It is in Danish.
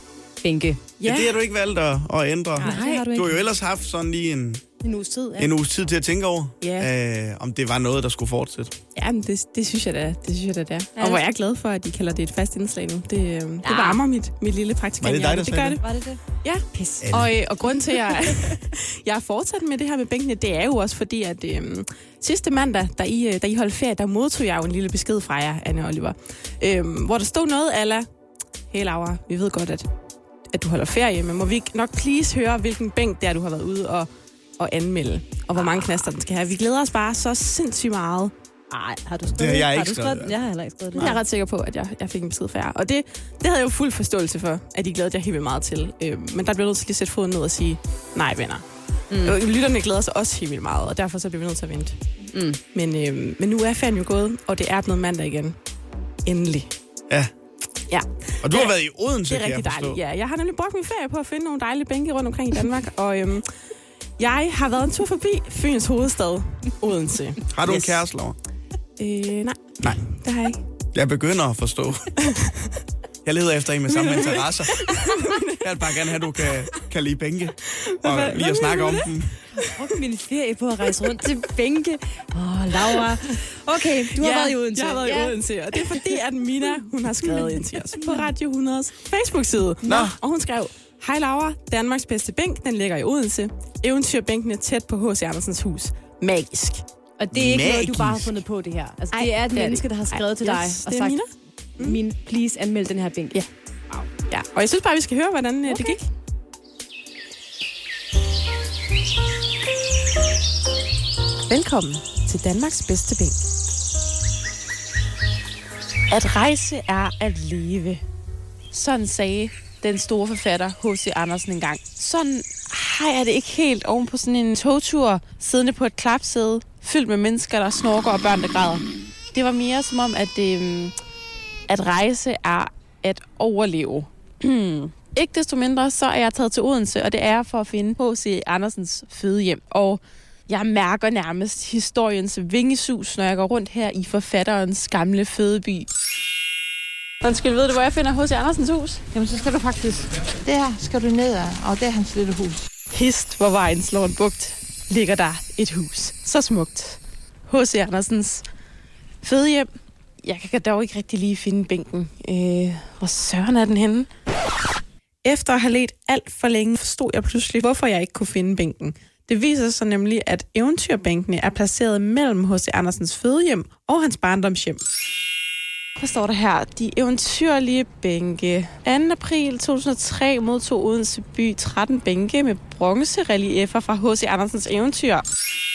bænke. Ja. Det har du ikke valgt at, at ændre. Nej, det har du Du har ikke. jo ellers haft sådan lige en, En uges tid, ja. en uges tid til at tænke over, Ja. øh, om det var noget, der skulle fortsætte. Ja, men det, det synes jeg da. Det synes jeg da, det er. Ja, Og hvor det- er jeg glad for, at de kalder det et fast indslag nu. Det, øh, det Ja. varmer mit, mit lille praktikant. Var det dig, der det gør det? det. Var det det? Ja. Pis. Og, øh, og grund til, at jeg, jeg er fortsat med det her med bænkene, det er jo også fordi, at øh, sidste mandag, da I, øh, da I holdt ferie, der modtog jeg jo en lille besked fra jer, Anne og Oliver, øh, hvor der stod noget ala, hey Laura, vi ved godt, at, at du holder ferie, men må vi ikke nok please høre, hvilken bænk det er, du har været ude og, og anmelde, og hvor mange knaster den skal have. Vi glæder os bare så sindssygt meget. Nej, har du skrevet Det har jeg Har ikke du skrevet, skrevet? ja. Jeg har heller ikke skrevet det. Jeg er ret sikker på, at jeg, jeg fik en besked fra jer. Og det, det havde jeg jo fuld forståelse for, at I glædede jer helt vildt meget til. Øh, men der bliver nødt til lige at sætte foden ned og sige, nej venner. Mm. Lytterne glæder sig også helt vildt meget, og derfor så bliver vi nødt til at vente. Mm. Men, øh, men nu er ferien jo gået, og det er blevet mandag igen. Endelig. Ja. Ja, Og du har Det- været i Odense, det er kan rigtig dejligt. Ja, jeg har nemlig brugt min ferie på at finde nogle dejlige bænke rundt omkring i Danmark, og øhm, jeg har været en tur forbi Fyns hovedstad, Odense. Har du en Yes. kæreste, Laura? Øh, nej, Nej. det har jeg ikke. Jeg begynder at forstå. Jeg leder efter en med samme interesser. Jeg vil bare gerne have, at du kan, kan lide bænke. Og lige at snakke om dem. Brugte min ferie på at rejse rundt til bænke. Åh, oh, Laura. Okay, du har været i Odense. Jeg har været i Odense, og det er fordi, at Mina, hun har skrevet ind til os på Radio 100's Facebook-side. Nå. Og hun skrev, Hej Laura, Danmarks bedste bænk, den ligger i Odense. Eventyrbænken er tæt på H.C. Andersens hus. Magisk. Og det er ikke noget, du bare har Magisk. fundet på det her. Altså, Ej, det er et det er menneske, der har skrevet Ej, til dig yes, og det er sagt, Mina. min, please anmeld den her bænk. Ja. Ja, og jeg synes bare, vi skal høre, hvordan okay. det gik. Velkommen til Danmarks bedste bænk. At rejse er at leve. Sådan sagde den store forfatter H.C. Andersen engang. Sådan har jeg det ikke helt oven på sådan en togtur, siddende på et klapsæde, fyldt med mennesker, der snorker og børn, der græder. Det var mere som om, at, øh, at rejse er at overleve. Ikke desto mindre, så er jeg taget til Odense, og det er for at finde H.C. Andersens fødehjem. Og jeg mærker nærmest historiens vingesus, når jeg går rundt her i forfatterens gamle fødeby. Undskyld, ved du, hvor jeg finder H.C. Andersens hus? Jamen, så skal du faktisk... Der skal du ned ad, og det er hans lille hus. Hist, hvor vejen slår en bugt, ligger der et hus. Så smukt. H.C. Andersens fødehjem. Jeg kan dog ikke rigtig lige finde bænken. Øh, hvor søren er den henne? Efter at have let alt for længe, forstod jeg pludselig, hvorfor jeg ikke kunne finde bænken. Det viser sig nemlig, at eventyrbænkene er placeret mellem H.C. Andersens fødehjem og hans barndomshjem. Hvad står der her? De eventyrlige bænke. 2. april 2003 modtog Odense by 13 bænke med bronzerelieffer fra H.C. Andersens eventyr.